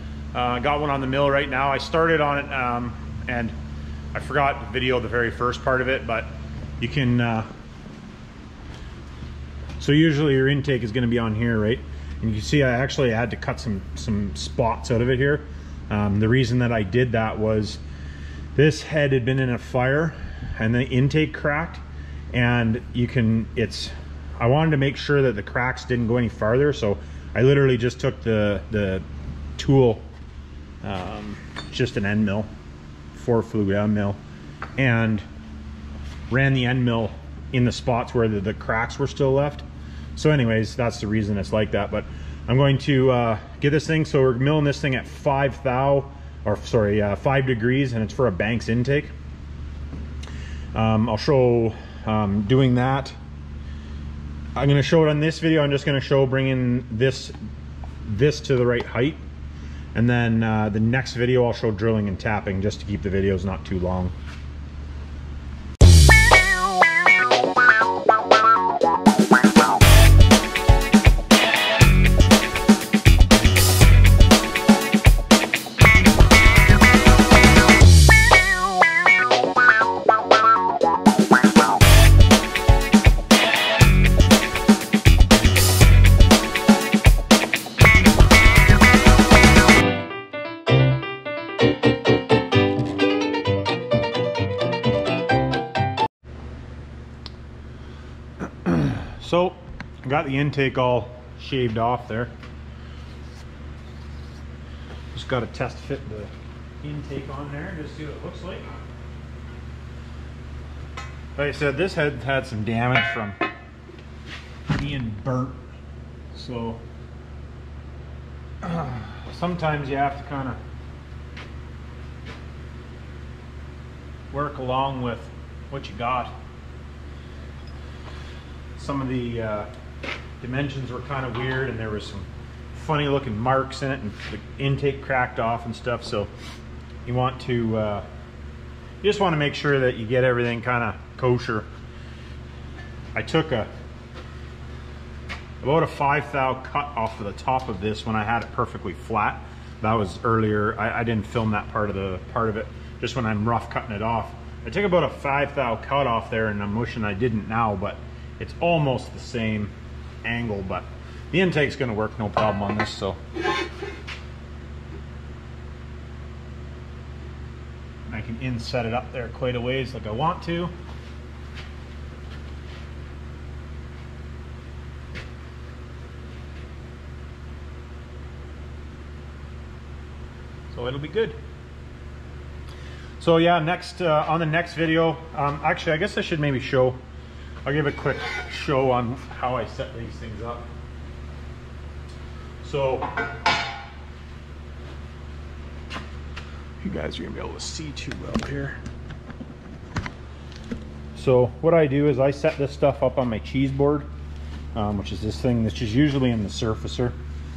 Uh, got one on the mill right now. I started on it um, and I forgot to video the very first part of it, but you can, uh, so usually your intake is gonna be on here, right? And you can see I actually had to cut some, some spots out of it here. Um, the reason that I did that was this head had been in a fire and the intake cracked and you can, it's, I wanted to make sure that the cracks didn't go any farther, so I literally just took the the tool, um, just an end mill, four flue end mill, and ran the end mill in the spots where the, the, cracks were still left. So anyways, that's the reason it's like that. But I'm going to uh, get this thing, so we're milling this thing at five thou, or sorry, uh, five degrees, and it's for a Banks intake. Um, I'll show um, doing that I'm to show it on this video. I'm just to show bringing this this to the right height. And then uh, the next video I'll show drilling and tapping just to keep the videos not too long. So, got the intake all shaved off there. Just got to test fit the intake on there and just see what it looks like. Like I said, this head had some damage from being burnt. So, sometimes you have to kind of work along with what you got some of the uh, dimensions were kind of weird and there was some funny looking marks in it and the intake cracked off and stuff so you want to uh, you just want to make sure that you get everything kind of kosher. I took a about a 5 thou cut off of the top of this when I had it perfectly flat. That was earlier. I, I didn't film that part of the part of it just when I'm rough cutting it off. I took about a 5 thou cut off there and I'm wishing I didn't now but it's almost the same angle, but the intake's gonna work no problem on this, so. I can inset it up there quite a ways like I want to. So it'll be good. So yeah, next uh, on the next video, um, actually I guess I should maybe show I'll give a quick show on how I set these things up. So, you guys are gonna be able to see too well here. So what I do is I set this stuff up on my cheese board, um, which is this thing that's just usually in the surfacer.